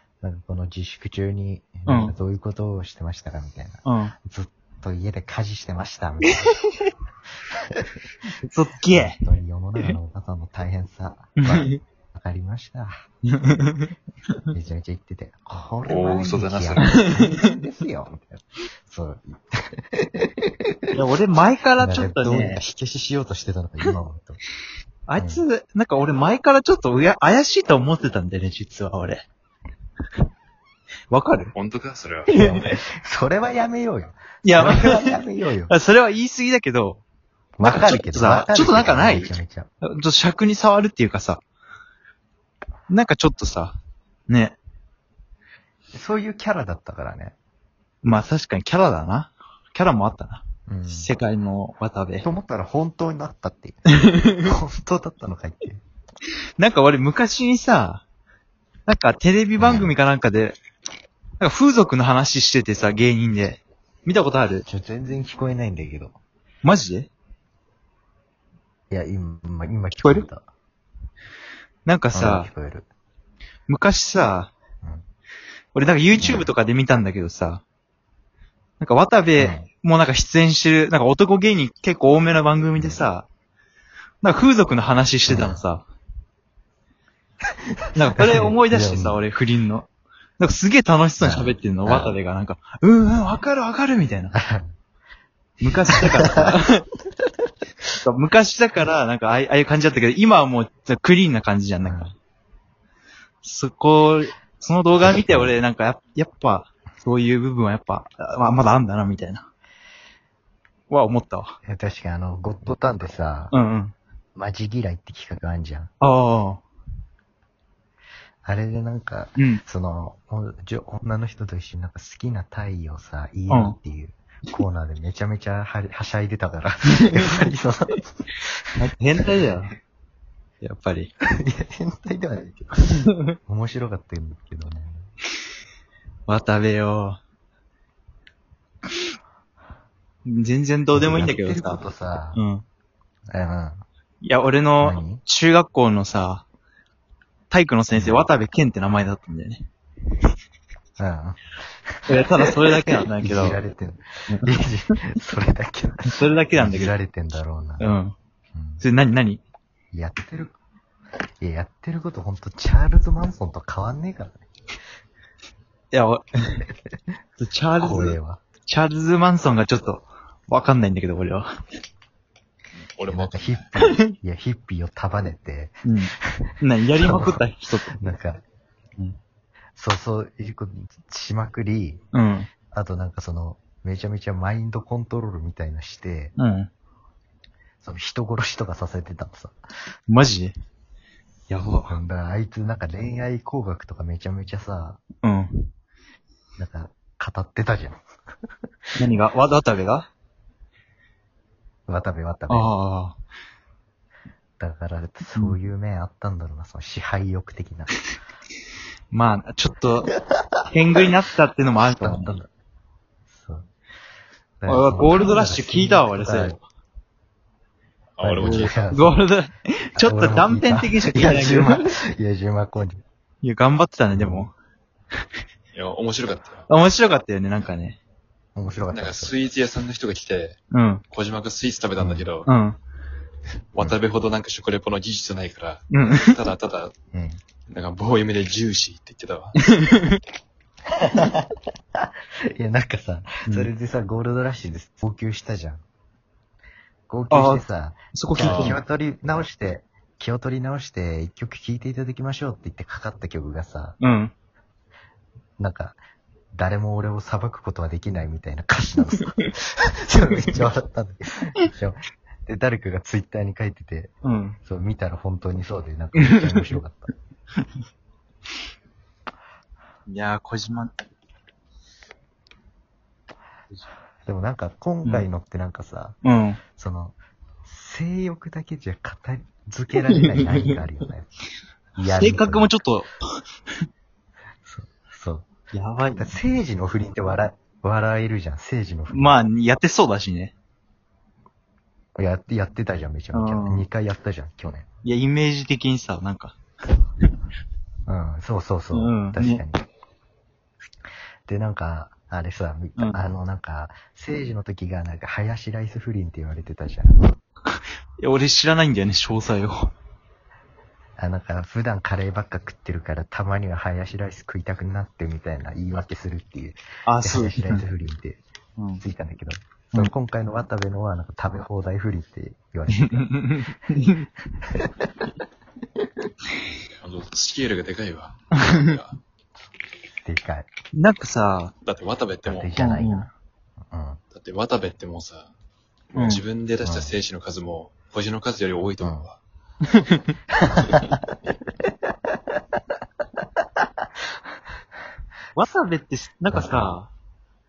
なんかこの自粛中に、うんなんかどういうことをしてましたかみたいな。うん。ずっと家で家事してました、 みたいな。そっけ本当に世の中のお母さんの大 変さ、え。わかりま した。めちゃめちゃ言ってて、これ大は嘘だなそれ大変ですよ、みたいな。そう。いや俺前からちょっとなんかどうにねか、火消ししようとしてたのか、今思うと。あいつ、なんか俺前からちょっとうや怪しいと思ってたんだよね、実は俺。わかる本当か それは。いやそれはやめようよ。いや、それはやめようよ。まあ それは言い過ぎだけど、わかるけどなんかちょっとさちょっとなんかないめちゃめちゃ。ちょっと尺に触るっていうかさ、なんかちょっとさ、ね、そういうキャラだったからね。まあ確かにキャラだな。キャラもあったな。うん。世界の渡部と。思ったら本当になったっ ていう。本当だったのかいっていう。なんか俺昔にさ、なんかテレビ番組かなんかで、なんか風俗の話しててさ、芸人で。見たことあるちょ、全然聞こえないんだけど。マジでいや、今、今今聞こえるたなんかうんさ聞、こえる。昔さうん、俺なんか YouTube とかで見たんだけどさ、なんか渡う部んもなんか出演してる、なんか男芸人結構多めの番組でさ、なんか風俗の話してたのさ。なんかこれ思い出していやさ、俺不倫の。なんかすげえ楽しそうに喋ってるの、うん渡部がなんか、うんうん、わかるわかるみたいな。昔だからさそう昔だから、なんかああいうああいう感じだったけど、今はもうクリーンな感じじゃ ん、なんか。そこ、その動画見て俺、なんかややっぱ、そういう部分はやっぱ、あまあまだあんだな、みたいな。は思ったわ。いや確かにあの、ゴッドタンでさ、うんうん。マジ嫌いって企画あんじゃん。ああ。あれでなんか、うん。その、おじょ女の人と一緒になんか好きなタイをさ、言えるっていうコーナーでめちゃめちゃははしゃいでたから、やっぱりその、変態だよ。 やっぱり。いや、変態ではないけど。面白かったんだけどね。渡部よ。全然どうでもいいんだけどやってるこさ。とさ、うん。うん。いや、俺の何中学校のさ、体育の先生、うん渡部健って名前だったんだよね。うん。いやただそれだけなんだけど いじ、られてん。いじそれだけだ。それだけなんだけいじどら。れてんだろうな。うん。うんそれ何、何やってる、いや、やってることほんとチャールズ・マンソンと変わんねえからね。いや、お チャーこルれズ、は。チャールズ・マンソンがちょっと、わかんないんだけど、俺は。俺なんもか、ヒッピー、いや、ヒッピーを束ねて、 うん。な、やりまくった人と。なんかうん、そうそう、いうことしまくり、うん。あとなんかその、めちゃめちゃマインドコントロールみたいなして、うん。その人殺しとかさせてたのさ。マジやば。だからあいつなんか恋愛工学とかめちゃめちゃさ、うん。なんか語ってたじゃん。何がわ、渡部が渡部渡部。ああ。だから、そういう面あったんだろうな、その支配欲的な。まあ、ちょっと、天狗になったっていうのもあるとだ思ったうんね。だ。そう。あゴールドラッシュ聞いたわ、俺、それ。あ、俺も聞いたた。ゴールド、ちょっと断片的にしか聞いてないけどいや、10万、いや、10万コイン。いや、頑張ってたね、でも。いや、面白かったよ。面白かったよね、なんかね。面白かったなんか、です。スイーツ屋さんの人が来て、うん。小島がスイーツ食べたんだけど、うん。渡部ほどなんか食レポの技術ない から、うん。ただただ、うん。なんか棒読みでジューシーって言ってたわ。いや、なんかさうん、それでさ、ゴールドラッシュで号泣したじゃん。号泣してさ、そこじ聞ゃいあて気みをよ取り直して、気を取り直して、一曲聴いていただきましょうって言ってかかった曲がさ、う。うん。なんか、誰も俺を裁くことはできないみたいな歌詞なのさ。そ うめっちゃ笑ったんだけどそう。で、誰かがツイッターに書いてて、うん。そう、見たら本当にそうで、なんかめっちゃ面白かった。いやー、小島。でもなんか、今回のってなんかさ、うん。その、性欲だけじゃ語りづけられない何があるよね。やる 性格もちょっと、そう。やばいだから政治の不倫って笑え、笑えるじゃん、政治の不倫。まあ、やってそうだしね。やって、やってたじゃん、めちゃめちゃ。うん2回やったじゃん、去年。いや、イメージ的にさ、なんか。うん、そうそうそう。うん確かに。で、なんか、あれさ、みうんあの、なんか、政治の時が、なんか、林ライス不倫って言われてたじゃん。いや、俺知らないんだよね、詳細を。あ、なんか、普段カレーばっか食ってるから、たまには林ライス食いたくなってみたいな言い訳するっていう。あで林ライス不倫ってついたんだけど、うんその今回の渡部のは、なんか、食べ放題不倫って言 われてて。あのスケールがでかいわ。いやでかい。なんかさ、だって渡部ってもだっうて、じゃないな。うん。だって渡部ってもうさ、うん自分で出した精子の数も、星の数より多いと思うわ。わさべって、なんかさ、